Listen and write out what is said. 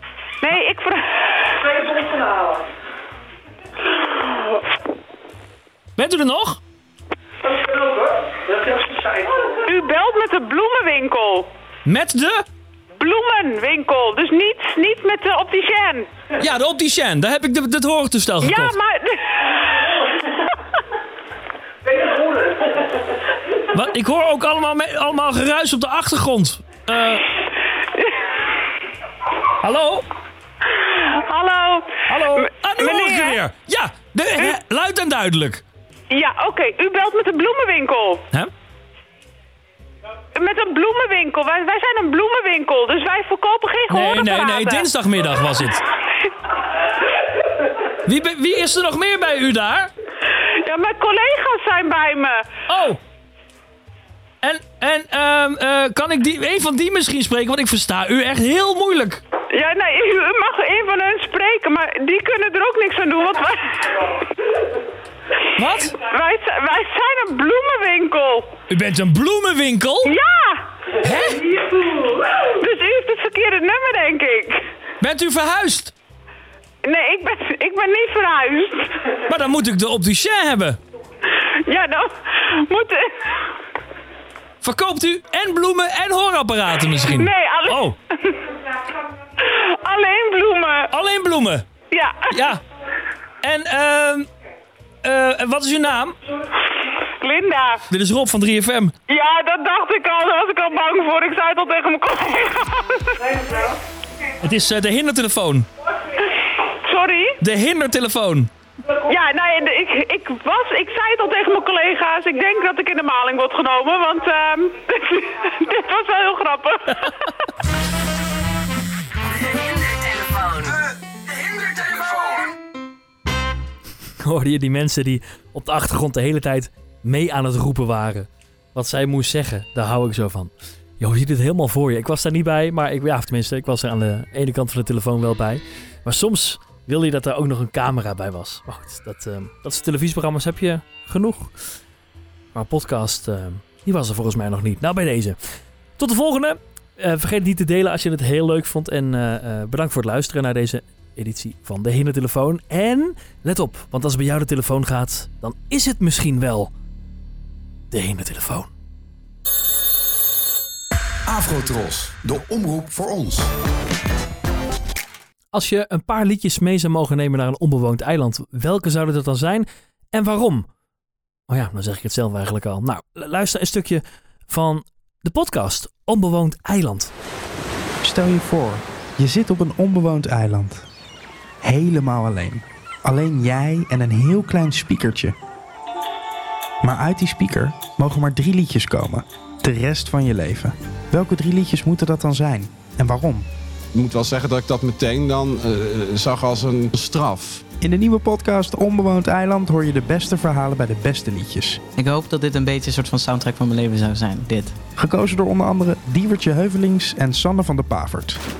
Nee, ik vraag. Bent u er nog? U belt met de bloemenwinkel. Met de... Bloemenwinkel. Dus niet, niet met de opticien. Ja, de opticien. Daar heb ik de, het hoortoestel gekocht. Ja, maar. Wat? Ik hoor ook allemaal, me- allemaal geruis op de achtergrond. Eh, Hallo? Hallo. Hallo? Ah, nu hoor ik meneer? u weer. Ja, de, hè, luid en duidelijk. Ja, oké. U belt met de bloemenwinkel. Hè? Met een bloemenwinkel. Wij, wij zijn een bloemenwinkel. Dus wij verkopen geen Nee, gehoorapparaten. nee, nee, dinsdagmiddag was het. Wie, be- wie is er nog meer bij u daar? Ja, mijn collega's zijn bij me. Oh. En, en ehm, eh, kan ik die, een van die misschien spreken? Want ik versta u echt heel moeilijk. Ja, nee, u u mag een van hen spreken, maar die kunnen er ook niks aan doen, want wij, Wat? wij, zijn- wij zijn een bloemenwinkel. U bent een bloemenwinkel? Ja! Hè? Dus u heeft het verkeerde nummer, denk ik. Bent u verhuisd? Nee, ik ben, ik ben niet verhuisd. Maar dan moet ik de opticien hebben. Ja, dan moet... Verkoopt u en bloemen en hoorapparaten misschien? Nee, alle- Oh, alleen bloemen. alleen bloemen. Ja, Ja. En ehm eh, wat is uw naam? Linda. Dit is Rob van 3FM. Ja, dat dacht ik al. Daar was ik al bang voor. Ik zei het al tegen mijn collega's. Het is eh, de hindertelefoon. Sorry. De hindertelefoon. Ja, nou, ja, de- ik, ik was... Ik zei het al tegen mijn collega's. Ik denk dat ik in de maling word genomen, want... ehm, dit was wel heel grappig. Hindertelefoon. Hindertelefoon. Hoorde je die mensen die op de achtergrond de hele tijd mee aan het roepen waren? Wat zij moest zeggen, daar hou ik zo van. Joh, je ziet het helemaal voor je. Ik was daar niet bij, maar ik, ja, of tenminste, ik was er aan de ene kant van de telefoon wel bij. Maar soms wilde je dat er ook nog een camera bij was. Maar goed, dat, ehm, dat soort televisieprogramma's heb je genoeg. Maar podcast, ehm, die was er volgens mij nog niet. Nou, bij deze. Tot de volgende. Eh, vergeet het niet te delen als je het heel leuk vond. En eh, eh, bedankt voor het luisteren naar deze editie van De Hindertelefoon. En let op, want als bij jou de telefoon gaat, dan is het misschien wel De Hindertelefoon. Afrotros, de omroep voor ons. Als je een paar liedjes mee zou mogen nemen naar een onbewoond eiland, welke zouden dat dan zijn en waarom? Oh ja, dan zeg ik het zelf eigenlijk al. Nou, lu- luister een stukje van de podcast Onbewoond Eiland. Stel je voor, je zit op een onbewoond eiland. Helemaal alleen. Alleen jij en een heel klein speakertje. Maar uit die speaker mogen maar drie liedjes komen. De rest van je leven. Welke drie liedjes moeten dat dan zijn? En waarom? Ik moet wel zeggen dat ik dat meteen dan eh, zag als een straf. In de nieuwe podcast Onbewoond Eiland hoor je de beste verhalen bij de beste liedjes. Ik hoop dat dit een beetje een soort van soundtrack van mijn leven zou zijn. Dit. Gekozen door onder andere Diewertje Heuvelings en Sanne van der Pavert.